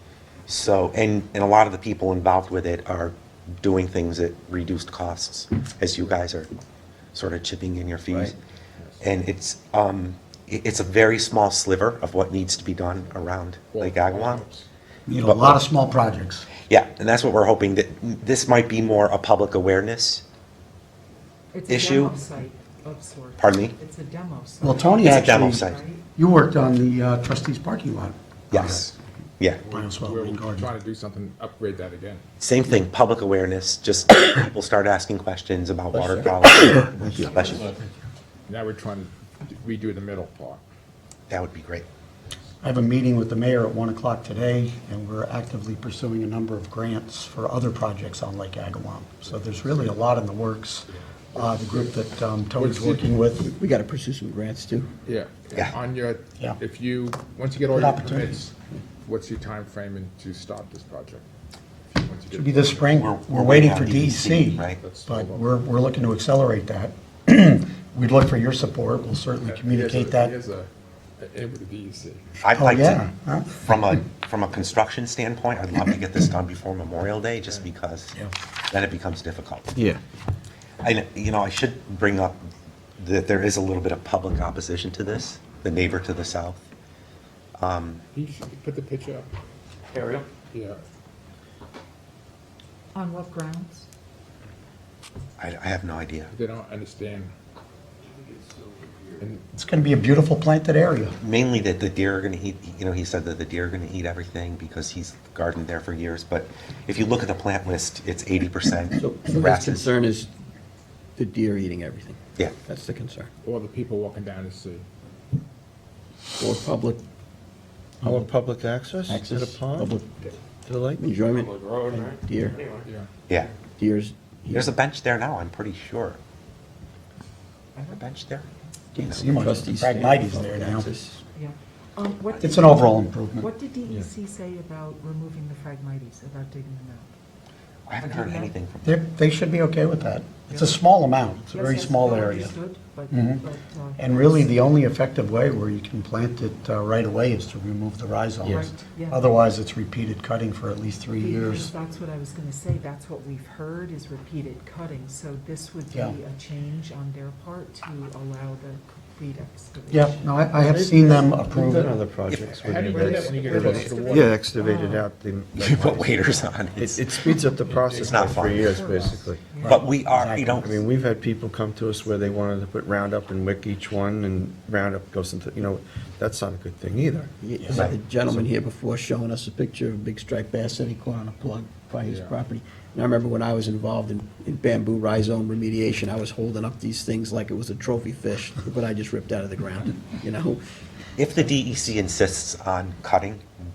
So, and, and a lot of the people involved with it are doing things at reduced costs, as you guys are sort of chipping in your fees. Right. And it's, um, i it's a very small sliver of what needs to be done around Lake Agawam. You know, a lot of small projects. Yeah, and that's what we're hoping, that this might be more a public awareness. It's a issue? demo site of sorts. Pardon me? It's a demo site. Well, Tony It's a demo actually, site. Right? you worked on the uh, trustees parking lot. Yes, yeah. Bioswale We're Lane Garden. trying to do something, upgrade that again. Same thing, public awareness, just people start asking questions about water quality. Bless you. Now we're trying to redo the middle part. That would be great. I have a meeting with the mayor at 1 o'clock today, and we're actively pursuing a number of grants for other projects on Lake Agawam. So there's really a lot in the works. Uh, The group that um, Tony's working with, We gotta pursue some grants too. Yeah. Yeah. On your, Yeah. if you, once you get all Good your opportunities. permits, what's your time timeframe in- to start this project? If you- once you should get- be this spring, We're- we're waiting for on DEC, DEC. right? But we're, we're looking to accelerate that. We'd look for your support, we'll certainly Here's communicate a- that. Here's a, a- with the DEC. I'd Oh, like yeah, to, huh? from a, from a construction standpoint, I'd love to get this done before Memorial Day, just because Yeah. then it becomes difficult. Yeah. I, you know, I should bring up that there is a little bit of public opposition to this, the neighbor to the south. You should put the picture up. Ariel? Yeah. On what grounds? I, I have no idea. They don't understand. And It's going to be a beautiful planted area. Mainly that the deer are gonna eat, you know, he said that the deer are gonna eat everything because he's gardened there for years, but if you look at the plant list, it's eighty percent So so his grasses. concern is the deer eating everything. Yeah. That's the concern. all the people walking down the street. Or public Our public access to the access, public pond, to the lake? enjoyment, Road, and right? deer, Anyway. Yeah. Yeah, deers. there's a bench there now, I'm pretty sure. Is there a bench there? Can't see much. Trustees stand for Phragmites there public now. access. Yeah. Um, what It's an did- E overall improvement. What did DEC say about removing the phragmites, about digging them out? I haven't heard anything from They're- They should be okay with that. It's a small amount, it's a Yes, very that's small well area. Understood, but, Mhm. but. uh, And really, the only effective way where you can plant it uh, right away is to remove the Yes. rhizomes. Right, yeah. Otherwise, it's repeated cutting for at least three Because years. that's what I was gonna say, that's what we've heard is repeated cutting, so this would be Yeah. a change on their part to allow the complete excavation. Yeah, no, I I have seen them approve Proven it. other projects How would do be you do that this. when you get rid of the water? Yeah, excavated out the. You put waiters on It, it. it speeds up the process It's not by fun. three years, basically. But we are, you know, I mean, we've had people come to us where they wanted to put Roundup and wick each one, and Roundup goes into, you know, that's not a good thing either. You you had the gentleman here before showing us a picture of a big striped bass that he caught on a plug by his Yeah. property. And I remember when I was involved in in bamboo rhizome remediation, I was holding up these things like it was a trophy fish, but I just ripped out of the ground, you know? if the DEC insists on cutting,